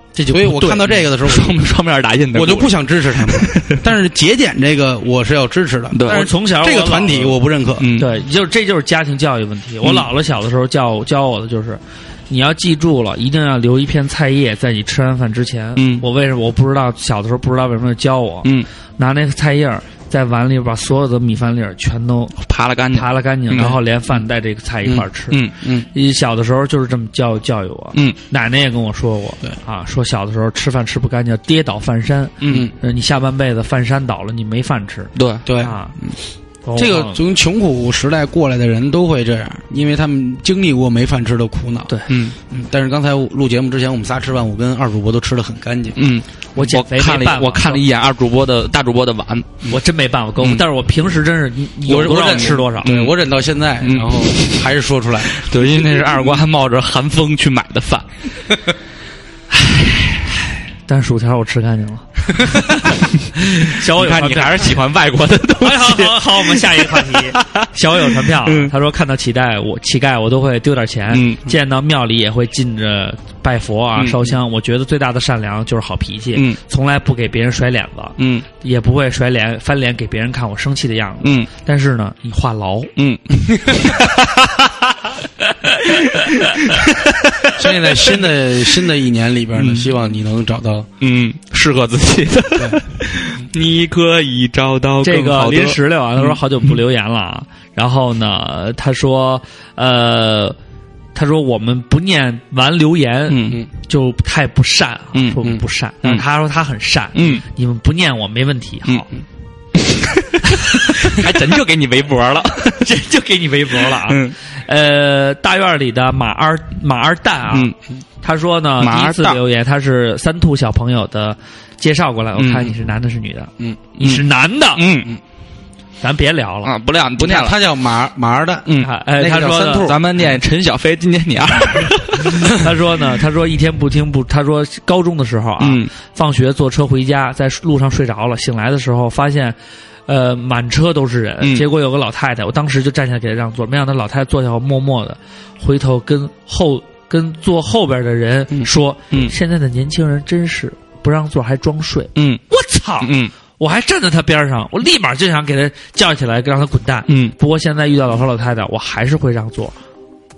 这就所以我看到这个的时 候，双双面打印的，我我就不，想支持他们。 但是节俭这个我是要支持 的，但对但是是从小这个我姥团体我不认可。嗯，对，就是这就是家庭教育问题。我嗯姥姥小的时候教我教我的就是，你要记住了，一定要留一片菜叶在你吃完饭之前。嗯我为什么我不知道小的时候不知道为什么要教我嗯，拿那个菜叶儿在碗里把所有的米饭粒儿全都扒拉干净，扒拉干净，嗯然后连饭带这个菜一块儿吃。嗯嗯，一小的时候就是这么教教育我，嗯奶奶也跟我说过，对啊，说小的时候吃饭吃不干净，跌倒饭山，嗯，呃你下半辈子饭山倒了，你没饭吃对，对。啊。嗯这个哦从穷苦时代过来的人都会这样，因为他们经历过没饭吃的苦恼。对嗯嗯，但是刚才录节目之前，我们仨吃饭，我跟二主播都吃的很干净。嗯，我我减肥看没了办一法我看了一眼二主播的大主播的碗，我真没办法跟我，嗯但是我平时真是你你我有多我少认吃多少。嗯对我忍到现在，嗯然后还是说出来。 对，因为那是二瓜冒着寒风去买的饭，但是薯条我吃干净了， 小我我有看传你票，还是喜欢外国的东哎，好西。好好，我们下一个话题。 嗯小我有传票，啊他说看到乞丐，我乞丐我都会丢点钱，嗯见到庙里也会进着拜佛啊、嗯烧香。我觉得最大的善良就是好脾气，嗯从来不给别人甩脸子，嗯也不会甩脸翻脸给别人看我生气的样子。嗯但是呢，你话痨，嗯， 所以在新的新的一年里边呢，希望你能找到嗯，适合自己的， 你可以找到这更个好嗯的林。石榴啊，他说好久不留言了 啊。然后呢，他说，呃，他说我们不念完留言，嗯就太不善啊，嗯说不善。嗯但是他说他很善，嗯你们不念我没问题，好，嗯，还真哎就给你围脖了。这就给你微博了啊。嗯呃，大院里的马二马二蛋啊，嗯他说呢，马二蛋第一次留言他是三兔小朋友的介绍过来，我嗯看你是男的是女的，嗯，你是男的，嗯咱别聊了。啊，不亮不 念了。他叫马马儿蛋，嗯，看，哎，那他个叫说三呢兔咱们念陈小飞，今年你二。 他说呢，他说一天不听不，他说高中的时候啊，嗯放学坐车回家，在路上睡着了，醒来的时候发现。呃，满车都是人，嗯结果有个老太太，我当时就站起来给她让座，没想到老太太坐下后，默默的回头跟后跟坐后边的人说：“嗯现在的年轻人真是不让座还装睡。嗯”我操！嗯我还站在她边上，我立马就想给她叫起来，让她滚蛋。嗯，不过现在遇到老头老太太，我还是会让座。